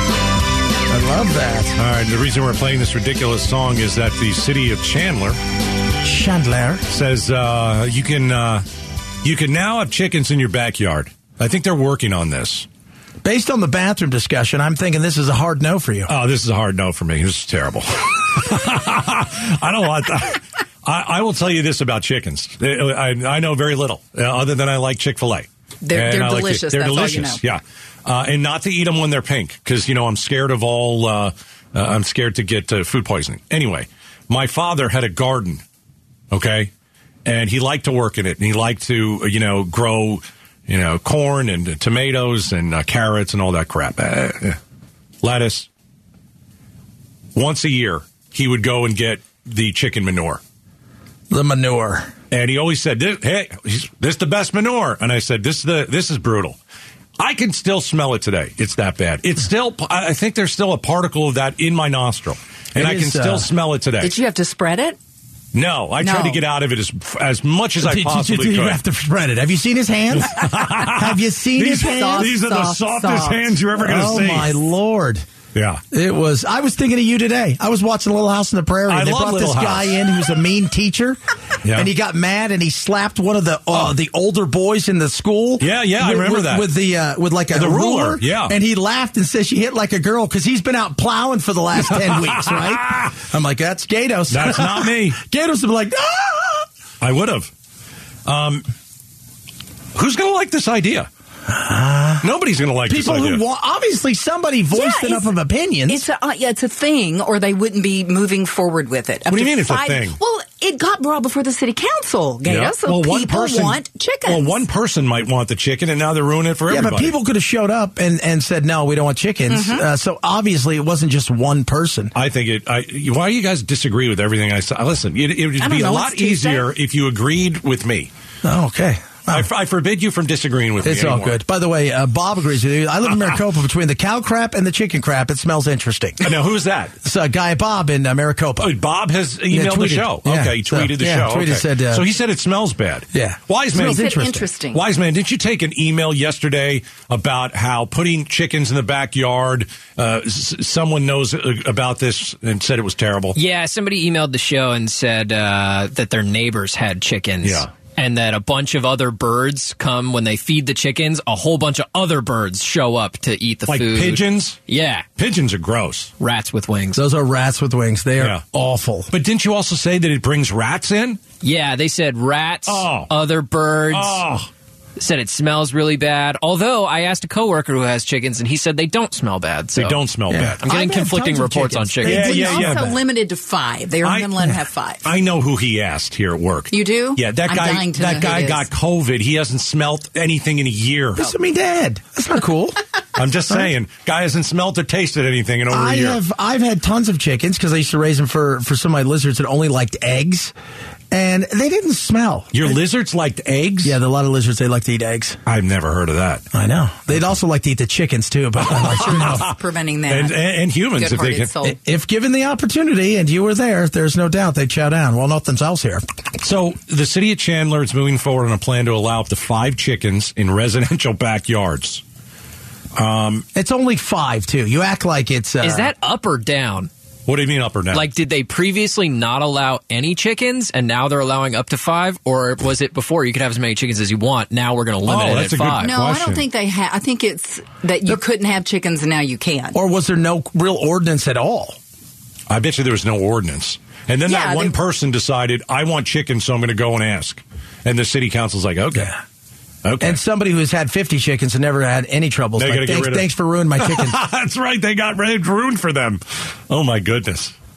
I love that. All right, the reason we're playing this ridiculous song is that the city of Chandler Chandler. says uh, you can uh, you can now have chickens in your backyard. I think they're working on this. Based on the bathroom discussion, I'm thinking this is a hard no for you. Oh, this is a hard no for me. This is terrible. I don't want that. I, I will tell you this about chickens. I, I- I know very little uh, other than I like Chick Fil A. They're- they're delicious. they're That's all you delicious. know. Yeah, uh, and not to eat them when they're pink because you know I'm scared of all. Uh, uh, I'm scared to get uh, food poisoning. Anyway, my father had a garden okay and he liked to work in it and he liked to you know grow you know corn and tomatoes and uh, carrots and all that crap Uh, eh. lettuce once a year he would go and get the chicken manure The manure. and he always said this, hey he's- this is the best manure and i said this is the this is brutal i can still smell it today it's that bad it's still i I think there's still a particle of that in my nostril and It i can is, uh, still smell it today Did you have to spread it? no i tried No. to get out of it as as much as i Did- did- possibly did you could have to spread it. Have you seen his hands? Have you seen his These, hands? soft, these are the soft, softest soft. hands you're ever going to oh see. my lord. Yeah. It was. I was thinking of you today. I was watching Little House on the Prairie. I and they love brought Little this guy House. in who was a mean teacher, Yeah. Oh. and he got mad and he slapped one of the uh, the older boys in the school. Yeah, yeah, I with, remember with- that. with the uh, with like a The ruler, yeah. and he laughed and said she hit like a girl because he's been out plowing for the last ten weeks, right? I'm like, that's Gatos. That's not me. Gatos would be like, ah! I would have. Um, who's going to like this idea? Nobody's going to like Uh, people this idea. who want obviously somebody voiced Yeah, enough it's- of opinions. It's a uh, yeah, it's a thing, or they wouldn't be moving forward with it. Up What do you to mean it's a five- thing? Well, it got brought before the city council, Gato, Yeah. so people want chickens. Well, one person might want the chicken, and now they're ruining it for yeah, everybody. but people could have showed up and, and said, no, we don't want chickens. Mm-hmm. Uh, so obviously it wasn't just one person. I think it. I, why do you guys disagree with everything I said? Listen, it, it I would don't be a know, lot it's Tuesday. easier if you agreed with me. Oh, okay. I, I forbid you from disagreeing with me. It's all anymore. good. By the way, uh, Bob agrees with you. I live in Maricopa between the cow crap and the chicken crap. It smells interesting. Now, who's that? It's uh, Guy Bob in uh, Maricopa. Oh, Bob has emailed the tweeted. show. Yeah, okay, he so- tweeted the yeah, show. tweeted okay. said, uh, so he said it smells bad. Yeah. Wise man, Smells Makes it interesting. interesting. Wise man, didn't you take an email yesterday about how putting chickens in the backyard? Uh, s- someone knows uh, about this and said it was terrible. Yeah, somebody emailed the show and said uh, that their neighbors had chickens. Yeah. And that a bunch of other birds come when they feed the chickens. A whole bunch of other birds show up to eat the Like food. pigeons, Yeah, pigeons are gross. rats with wings. Those are rats with wings. They are Yeah. awful. But didn't you also say that it brings rats in? Yeah, they said rats, Oh. other birds. Oh, Said it smells really bad. Although I asked a coworker who has chickens, and he said they don't smell bad. So they don't smell bad. I'm getting I've had conflicting tons of reports on chickens. chickens. Yeah, They yeah, also yeah, but- limited to five. They were I- going to let him have five. I know who he asked here at work. You do? Yeah, that I'm guy. dying to know that who guy it is. got COVID. He hasn't smelt anything in a year. This is me dad. That's not cool. I'm just saying, guy hasn't smelt or tasted anything in over I a year. have I've had tons of chickens because I used to raise them for for some of my lizards that only liked eggs, and they didn't smell. Your lizards liked eggs? Yeah, there are a lot of lizards they like to eat eggs. I've never heard of that. I know. They'd also like to eat the chickens too, but I'm like, no. preventing that. And, and, and humans, if they Good-hearted can. soul. If given the opportunity and you were there, there's no doubt they'd chow down. Well, nothing's else here. So the city of Chandler is moving forward on a plan to allow up to five chickens in residential backyards. It's only five, too. You act like it's. Uh, Is that up or down? What do you mean up or down? Like, did they previously not allow any chickens, and now they're allowing up to five, or was it before you could have as many chickens as you want? Now we're going to limit Oh, it that's at a good- five. no, I question. don't think they have. I think it's that you couldn't have chickens and now you can. Or was there no real ordinance at all? I bet you there was no ordinance. And then Yeah, that one they- person decided, I want chickens, so I'm going to go and ask. And the city council's like, okay. Okay. And somebody who's had 50 chickens and never had any troubles. They Like, gotta get thanks, rid of- thanks for ruining my chickens. That's right. They got red ruined for them. Oh, my goodness.